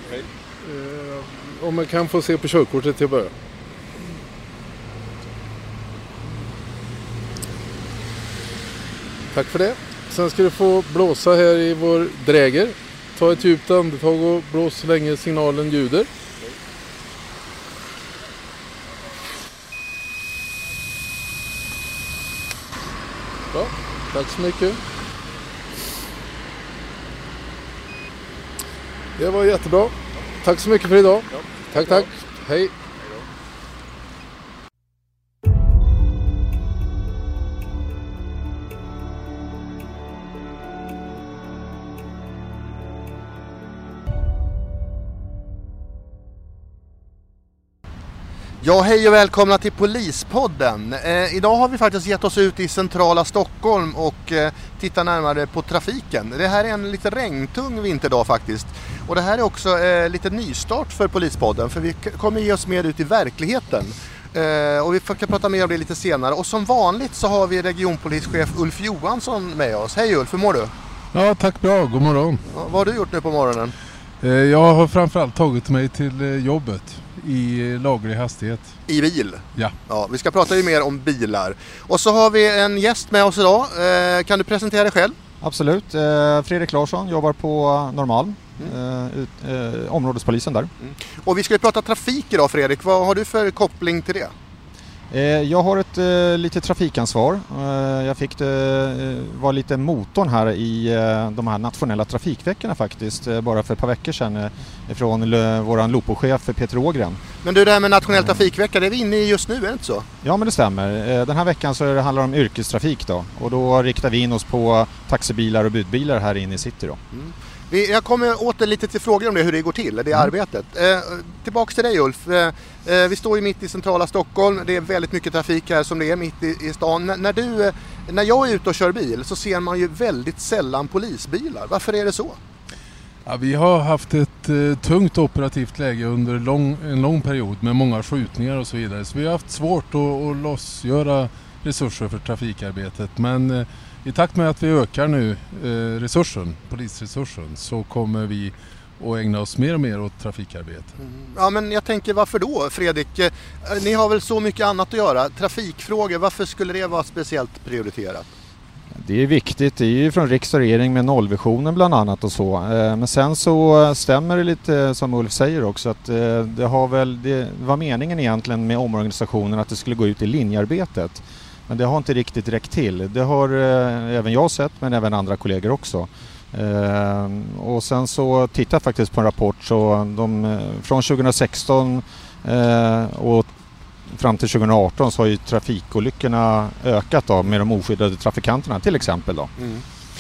Eh, om man kan få se på körkortet till att börja. Tack för det. Sen ska du få blåsa här i vår dräger. Ta ett djupt andetag och blås så länge signalen ljuder. Bra, tack så mycket. Det var jättebra. Tack så mycket för idag. Tack, tack. Hej. Ja, hej och välkomna till Polispodden. Eh, idag har vi faktiskt gett oss ut i centrala Stockholm och eh, tittar närmare på trafiken. Det här är en lite regntung vinterdag faktiskt. Och det här är också eh, lite nystart för Polispodden för vi kommer ge oss mer ut i verkligheten. Eh, och vi ska prata mer om det lite senare. Och som vanligt så har vi regionpolischef Ulf Johansson med oss. Hej Ulf, hur mår du? Ja, tack bra. God morgon. Ja, vad har du gjort nu på morgonen? Eh, Jag har framförallt tagit mig till eh, jobbet i laglig hastighet. I bil. Ja. Ja, vi ska prata ju mer om bilar. Och så har vi en gäst med oss idag. Eh, kan du presentera dig själv? Absolut. Eh, Fredrik Larsson jobbar på Norrmalm, eh, ut, eh, områdespolisen där. Och vi ska ju prata trafik idag Fredrik. Vad har du för koppling till det? Eh, jag har ett eh, lite trafikansvar. Eh, jag fick eh, var lite motorn här i de här nationella trafikveckorna faktiskt, bara för ett par veckor sedan ifrån l- våran Lopochef Peter Ågren. Men du, det här med nationell trafikvecka, det är vi inne i just nu, är det inte så? Ja men det stämmer. Den här veckan så är det handlar om yrkestrafik då och då riktar vi in oss på taxibilar och budbilar här inne i city då. Vi, jag kommer åter lite till frågor om det, hur det går till, det arbetet. Eh, tillbaks till dig Ulf. Eh, eh, vi står ju mitt i centrala Stockholm, det är väldigt mycket trafik här som det är mitt i, i stan. N- när, du, eh, när jag är ute och kör bil så ser man ju väldigt sällan polisbilar. Varför är det så? Ja, vi har haft ett eh, tungt operativt läge under lång, en lång period med många skjutningar och så vidare. Så vi har haft svårt att, att lossgöra resurser för trafikarbetet. Men eh, i takt med att vi ökar nu eh, resursen, polisresursen, så kommer vi att ägna oss mer och mer åt trafikarbete. Ja men jag tänker varför då Fredrik? Eh, ni har väl så mycket annat att göra? Trafikfrågor, varför skulle det vara speciellt prioriterat? Det är viktigt, det är ju från riksdag och regering med nollvisionen bland annat och så. Eh, Men sen så stämmer det lite som Ulf säger också att det har väl, det var meningen egentligen med omorganisationen att det skulle gå ut i linjearbetet. Men det har inte riktigt räckt till. Det har eh, även jag sett men även andra kollegor också. Eh, Och sen så tittar jag faktiskt på en rapport så de, eh, från 2016 eh, och fram till 2018 så har ju trafikolyckorna ökat då med de oskyddade trafikanterna till exempel då. Mm.